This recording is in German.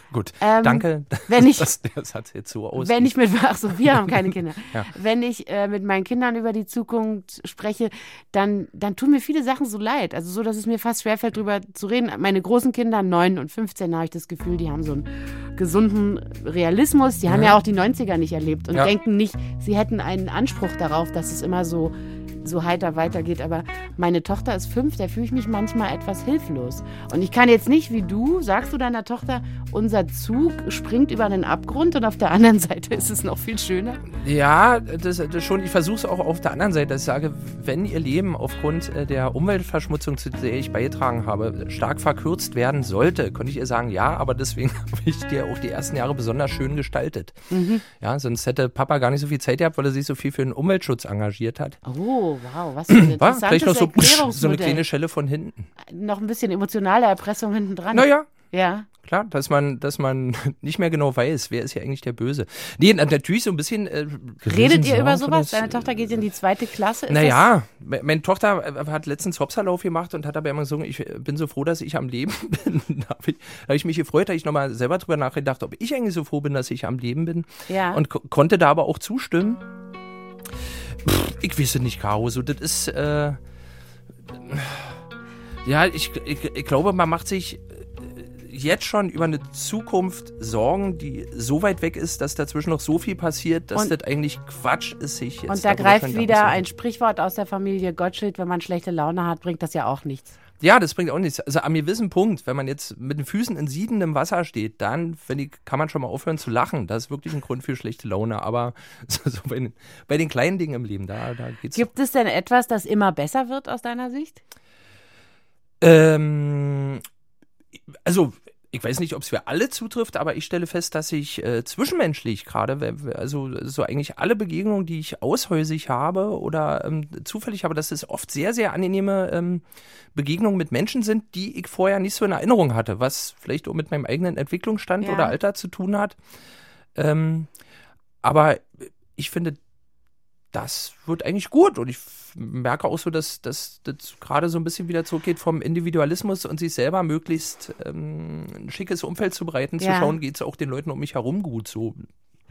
Gut, Ähm, danke, wenn ich- dass der Satz jetzt so aussieht. Wenn ich mit, ach so, wir haben keine Kinder. Ja. Wenn ich äh, mit meinen Kindern über die Zukunft spreche, dann, dann tun mir viele Sachen so leid. Also so, dass es mir fast schwerfällt, drüber zu reden. Meine großen Kinder, 9 und 15, habe ich das Gefühl, die haben so einen gesunden Realismus. Die haben ja auch die 90er nicht erlebt und Ja. denken nicht, sie hätten einen Anspruch darauf, dass es immer so so heiter weitergeht. Aber meine Tochter ist fünf, da fühle ich mich manchmal etwas hilflos. Und ich kann jetzt nicht wie du, sagst du deiner Tochter, unser Zug springt über einen Abgrund und auf der anderen Seite ist es noch viel schöner. Ja, das, das schon. Ich versuche es auch auf der anderen Seite, dass ich sage, wenn ihr Leben aufgrund äh, der Umweltverschmutzung, zu der ich beigetragen habe, stark verkürzt werden sollte, könnte ich ihr sagen, ja, aber deswegen habe ich dir auch die ersten Jahre besonders schön gestaltet. Mhm. Ja, sonst hätte Papa gar nicht so viel Zeit gehabt, weil er sich so viel für den Umweltschutz engagiert hat. Oh, wow, was für ein War gleich noch so, so eine kleine Schelle von hinten. Noch ein bisschen emotionale Erpressung hinten dran. Naja, Ja. Klar, dass man, dass man nicht mehr genau weiß, wer ist hier eigentlich der Böse. Nee, na- natürlich so ein bisschen. Äh, Redet ihr über sowas? das- Deine Tochter geht in die zweite Klasse? Ist Naja, me- meine Tochter äh, hat letztens Hopserlauf gemacht und hat aber immer gesungen, ich äh, bin so froh, dass ich am Leben bin. da habe ich, hab ich mich gefreut, da ich nochmal selber drüber nachgedacht, ob ich eigentlich so froh bin, dass ich am Leben bin. Ja. Und ko konnte da aber auch zustimmen. Pff, ich es nicht, Caro, so das ist, äh, ja, ich, ich, ich glaube, man macht sich äh, jetzt schon über eine Zukunft Sorgen, die so weit weg ist, dass dazwischen noch so viel passiert, dass Und- das eigentlich Quatsch ist, sich jetzt Und da greift wieder ein Sprichwort aus der Familie Gottschild, wenn man schlechte Laune hat, bringt das ja auch nichts. Ja, das bringt auch nichts. Also an mir gewissen Punkt, wenn man jetzt mit den Füßen in siedendem Wasser steht, dann ich, kann man schon mal aufhören zu lachen. Das ist wirklich ein Grund für schlechte Laune. Aber so, so bei, den, bei, den, kleinen Dingen im Leben, da, da geht's. Gibt es denn etwas, das immer besser wird aus deiner Sicht? Ähm, also ich weiß nicht, ob es für alle zutrifft, aber ich stelle fest, dass ich äh, zwischenmenschlich gerade, also so eigentlich alle Begegnungen, die ich aushäusig habe oder ähm, zufällig habe, dass es oft sehr, sehr angenehme ähm, Begegnungen mit Menschen sind, die ich vorher nicht so in Erinnerung hatte, was vielleicht auch mit meinem eigenen Entwicklungsstand ja. oder Alter zu tun hat. Ähm, aber ich finde, das wird eigentlich gut. Und ich merke auch so, dass das gerade so ein bisschen wieder zurückgeht vom Individualismus und sich selber möglichst ähm, ein schickes Umfeld zu bereiten, ja. zu schauen, geht es auch den Leuten um mich herum gut. So